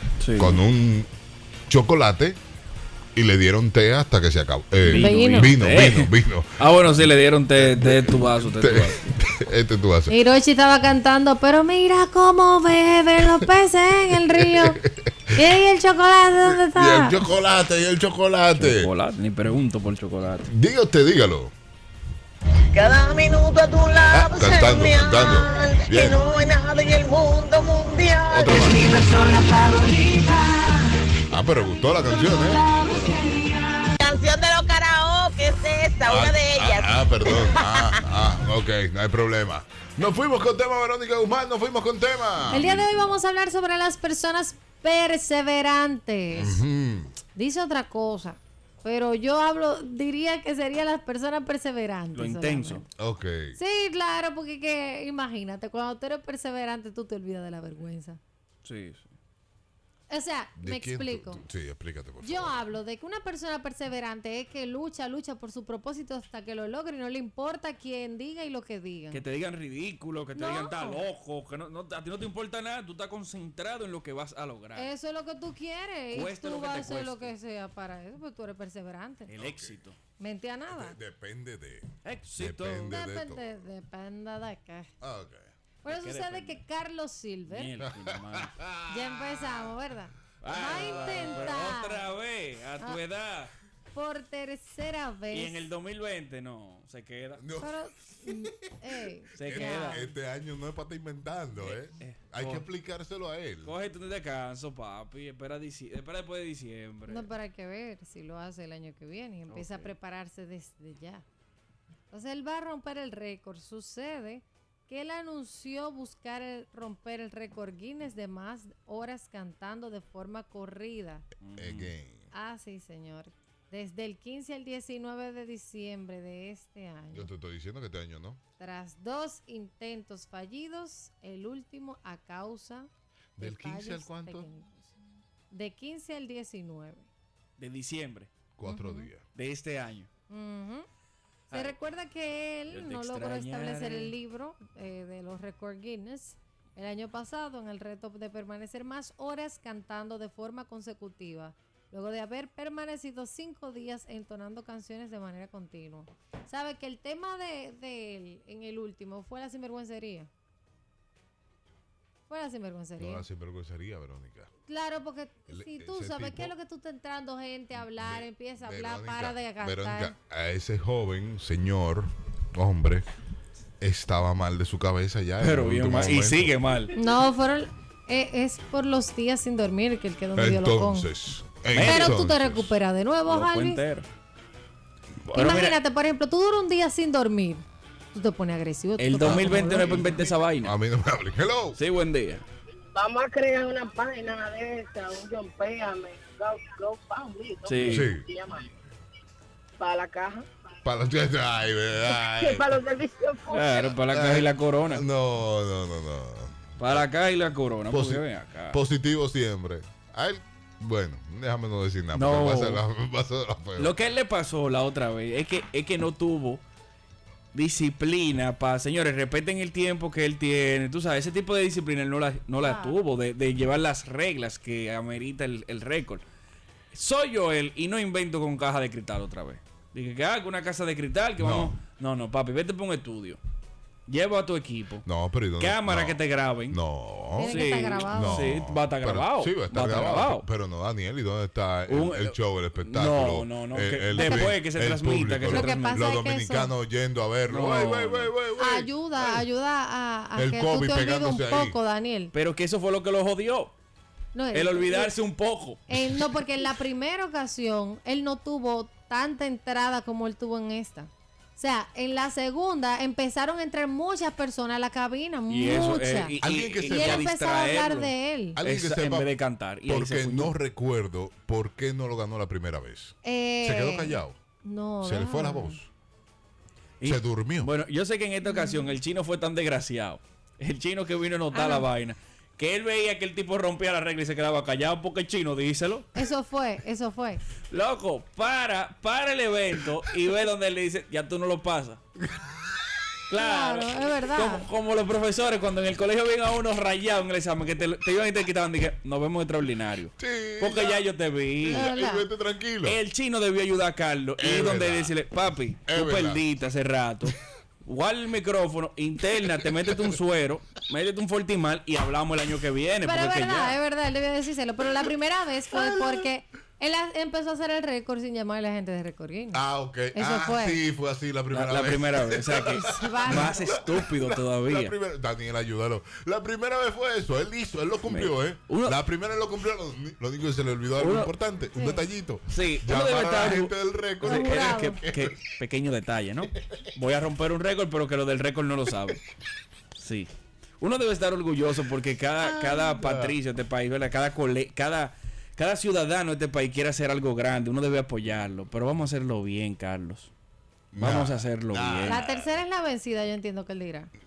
Sí. con un chocolate y le dieron té hasta que se acabó. Eh, Vino. vino, Eh. vino, vino. Ah, bueno, sí, le dieron té, té tu vaso, té, tu Té. vaso. Este tú haces. Hiroshi estaba cantando, pero mira cómo beben los peces en el río. ¿Y el chocolate Y el dónde está? chocolate, y el chocolate. Chocolate, ni pregunto por chocolate. Diga usted, dígalo. Cada minuto a tu Ah, lado cantando, señal, cantando. Bien. Que no hay nada en el mundo mundial Otra más. mi persona favorita Ah, pero gustó la canción, ¿eh? Canción de los karaoke es esta, Ah, una de ah, ellas Ah, perdón. Ah, ah, ok, no hay problema. Nos fuimos con tema, Verónica Guzmán, nos fuimos con tema. El día de hoy vamos a hablar sobre las personas perseverantes. Mm, Dice otra cosa, pero yo hablo, diría que serían las personas perseverantes. Lo intenso. solamente. ok. Sí, claro, porque que, imagínate, cuando tú eres perseverante, tú te olvidas de la vergüenza. Sí, sí. O sea, ¿De me quién tú- explico. tú- sí, explícate, por favor. Yo hablo de que una persona perseverante es que lucha, lucha por su propósito hasta que lo logre y no le importa quién diga y lo que diga. Que te digan ridículo, que te No. digan tal ojo, que no, no- a ti no te importa nada, tú estás concentrado en lo que vas a lograr. Eso es lo que tú quieres Cueste y tú lo que vas a te hacer lo cueste. que sea para eso, porque tú eres perseverante. El éxito. Mente a nada. Depende de. Éxito. Depende. de- de Depende, depende de qué. Ah, ok. Bueno, qué sucede depende? que Carlos Silver, Mierda, mano. ya empezamos, ¿verdad? Va a Ay, pero Otra intentar Ah. vez, a tu edad. por tercera vez. Y en el 2020, no, se queda. No, Pero, mm, ey, Se ya. queda. Este año no es para estar inventando, ¿eh? eh, Hay que coge. explicárselo a él. Cógete un descanso, papi. Espera, dici- espera después de diciembre. No, para que ver si lo hace el año que viene y empieza a prepararse desde ya. Entonces él va a romper el récord. Sucede que él anunció buscar el- romper el récord Guinness de más horas cantando de forma corrida. Mm. Again. Ah, sí, señor. Desde el 15 al 19 de diciembre de este Yo año. te estoy diciendo que este año no. Tras dos intentos fallidos, el último a causa de ¿Del 15 al fallos cuánto? técnicos. De 15 al 19. De diciembre Cuatro días. de este año. Ujú. Se Ay, recuerda que yo él te no logró extrañaré. establecer el libro eh, de los récords Guinness el año pasado en el reto de permanecer más horas cantando de forma consecutiva, luego de haber permanecido cinco días entonando canciones de manera continua. ¿Sabe que el tema de, de él en el último fue la sinvergüencería? Fue la sinvergüencería. No la sinvergüencería, Verónica. Claro, porque El- e si tú ese sabes tipo- qué es lo que tú estás entrando gente a hablar, Ve- empieza a hablar, Verónica, para de cantar. Verónica, a ese joven señor, hombre, estaba mal de su cabeza ya. Ah, en el último Y momento. sigue mal. No, fueron. eh, es por los días sin dormir que el quedó medio locón. Entonces, Pero tú te entonces, recuperas de nuevo, Loco Javi. entero. Pero mira, Imagínate, por ejemplo, tú duras un día sin dormir. Tú te pones agresivo. tú el te pones 2020 no es como para inventar esa A vaina. mí no me hablen. Hello. Sí, buen día. ah. Vamos a crear una página de esa, un John Péame, Go, Go Found Me, ¿no? Sí. Sí. Se llama. Para la caja. Para los ay, ay. Para los servicios públicos. Claro, para la caja y la corona. Eh, No, no, no, no. Para la caja y la corona. Posi- Porque ven acá. Positivo siempre. A él, bueno, déjame no decir nada. No. porque Va a ser la, va a ser la feo. Lo que a él le pasó la otra vez es que, es que no tuvo disciplina para, señores, respeten el tiempo que él tiene. Tú sabes, ese tipo de disciplina él no la, no la Ah. tuvo, de, de llevar las reglas que amerita el, el récord. Soy yo él y no invento con caja de cristal otra vez. Dije que ah, que una casa de cristal, que No. vamos. No, no, papi, vete para un estudio. Lleva a tu equipo. No, pero ¿y dónde- Cámara no. que te graben. No. Tiene que estar grabado. No, Sí, va a estar pero- grabado. sí, va a estar grabado. Pero no, Daniel, ¿y dónde está el, Un- el show, el espectáculo? No, no, no, El, que después que se transmita, que se los- Lo que pasa Los es que dominicanos yendo a verlo. No. Wey, wey, wey, wey, wey. Ayuda, ayuda a, a El que COVID tú te olvides un pegándose ahí. poco, Daniel. Pero que eso fue lo que lo jodió. No, El eh, olvidarse un poco. eh, no, porque en la primera ocasión él no tuvo tanta entrada como él tuvo en esta. O sea, en la segunda empezaron a entrar muchas personas a la cabina, Y muchas. eso. eh, y, Alguien que y- se y va él a empezó a hablar distraerlo. de él. Alguien que Esa- en sepa vez de cantar. Y ahí se Porque fue. no recuerdo por qué no lo ganó la primera vez. Eh, Se quedó callado. No. se le fue la déjame. voz. Y- se durmió. Bueno, yo sé que en esta ocasión el chino fue tan desgraciado El chino que vino a notar Ah, la no. vaina. Que él veía que el tipo rompía la regla y se quedaba callado porque el chino, díselo. Eso fue, eso fue. Loco, para, para el evento y ve donde él le dice, ya tú no lo pasas. Claro, Claro, es verdad. Como, como los profesores cuando en el colegio ven a unos rayados en el examen que te, te iban y te quitaban, dije, nos vemos extraordinario. Sí, Porque ya, yo te vi. Y ya- y Hola. vete tranquilo. El chino debió ayudar a Carlos y Es donde verdad. decirle, papi, Es tú verdad. perdiste hace rato. Guarda el micrófono, interna, te métete un suero, métete un fortimal y hablamos el año que viene. Pero es porque es que verdad, es ya. verdad, él debía decírselo. Pero la primera vez fue porque él ha- empezó a hacer el récord sin llamar a la gente de Record Guinness. Ah, ok. ah, fue. sí, fue así la primera La, la vez. primera vez. O sea que bárbaro. más estúpido La todavía. primera, Daniel, ayúdalo. La primera vez fue eso, él hizo, él lo cumplió, Mira, ¿eh? uno- la primera vez lo cumplió, lo, lo único que se le olvidó algo Uno- importante, un Sí. detallito. Sí, uno Llamar debe a la estar- gente del récord. Sí, que- Bravo. que- que- que- pequeño detalle, ¿no? Voy a romper un récord, pero que lo del récord no lo sabe. Sí. Uno debe estar orgulloso porque cada, cada patricio de este país, ¿verdad? Cada, cole- cada, cada ciudadano de este país quiere hacer algo grande. Uno debe apoyarlo. Pero vamos a hacerlo bien, Carlos. Vamos Nah, a hacerlo nah. bien. La tercera es la vencida, yo entiendo que él dirá.